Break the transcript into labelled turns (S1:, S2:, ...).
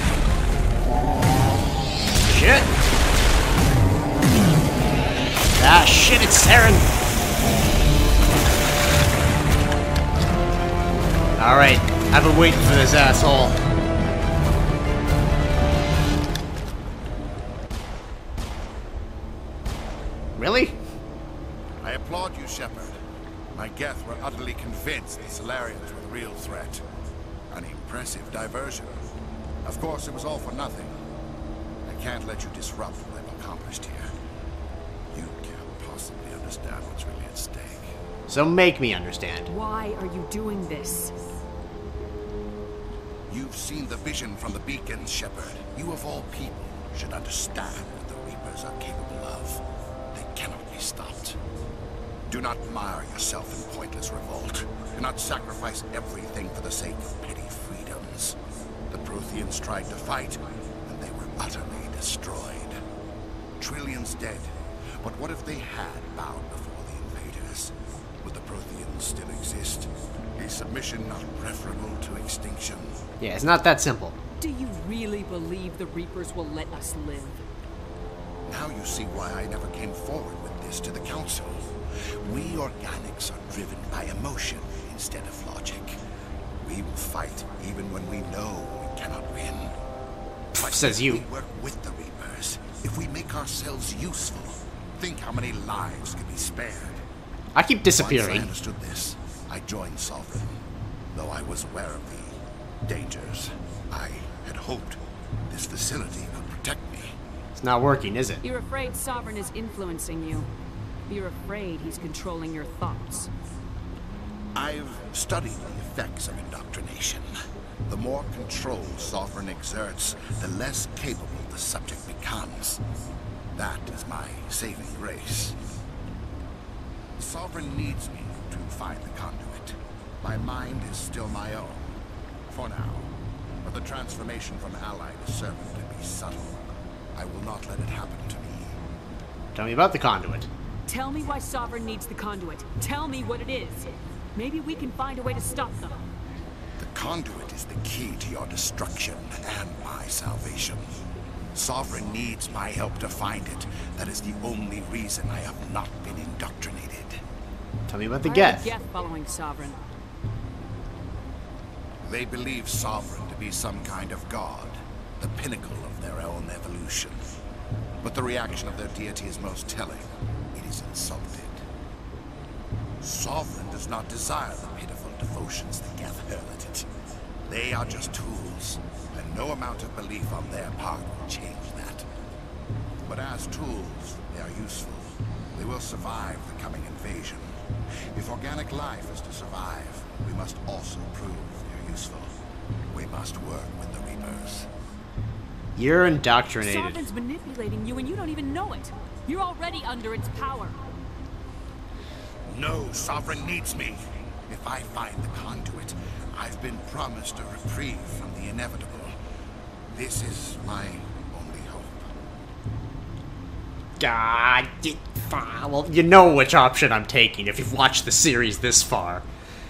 S1: Ah, shit, it's Saren! Alright, I've been waiting for this asshole. Really?
S2: I applaud you, Shepard. My Geth were utterly convinced the Salarians were the real threat. An impressive diversion. Of course, it was all for nothing. I can't let you disrupt what I've accomplished here. You can't possibly understand what's really at stake.
S1: So make me understand.
S3: Why are you doing this?
S2: You've seen the vision from the beacon, Shepard. You of all people should understand what the Reapers are capable of. They cannot be stopped. Do not mire yourself in pointless revolt. Do not sacrifice everything for the sake of petty freedoms. The Protheans tried to fight, and they were utterly destroyed. Trillions dead. But what if they had bowed before the invaders? Would the Protheans still exist? Is submission not preferable to extinction?
S1: Yeah, it's not that simple.
S3: Do you really believe the Reapers will let us live?
S2: Now you see why I never came forward with this to the Council. We organics are driven by emotion instead of logic. We will fight even when we know we cannot win. But
S1: Says
S2: if
S1: you.
S2: we work with the Reapers, if we make ourselves useful, think how many lives could be spared.
S1: I keep
S2: Once I understood this, I joined Sovereign. Though I was aware of the dangers, I had hoped this facility could protect me.
S1: It's not working, is it?
S3: You're afraid Sovereign is influencing you. You're afraid he's controlling your thoughts.
S2: I've studied the effects of indoctrination. The more control Sovereign exerts, the less capable the subject becomes. That is my saving grace. Sovereign needs me to find the conduit. My mind is still my own, for now. But the transformation from ally to servant can be subtle. I will not let it happen to me.
S1: Tell me about the conduit.
S3: Tell me why Sovereign needs the conduit. Tell me what it is. Maybe we can find a way to stop them.
S2: The conduit is the key to your destruction and my salvation. Sovereign needs my help to find it. That is the only reason I have not been indoctrinated.
S1: Tell me about the
S3: Why are
S1: Geth.
S3: Geth following Sovereign.
S2: They believe Sovereign to be some kind of god, the pinnacle of their own evolution. But the reaction of their deity is most telling. It is insulted. Sovereign does not desire the pitiful devotions the Geth hurl at it. They are just tools, and no amount of belief on their part will change that. But as tools, they are useful. They will survive the coming invasion. If organic life is to survive, we must also prove they're useful. We must work with the Reapers.
S1: You're indoctrinated.
S3: Sovereign's manipulating you and you don't even know it. You're already under its power.
S2: No, Sovereign needs me. If I find the conduit, I've been promised a reprieve from the inevitable. This is my only hope.
S1: God, well, you know which option I'm taking if you've watched the series this far.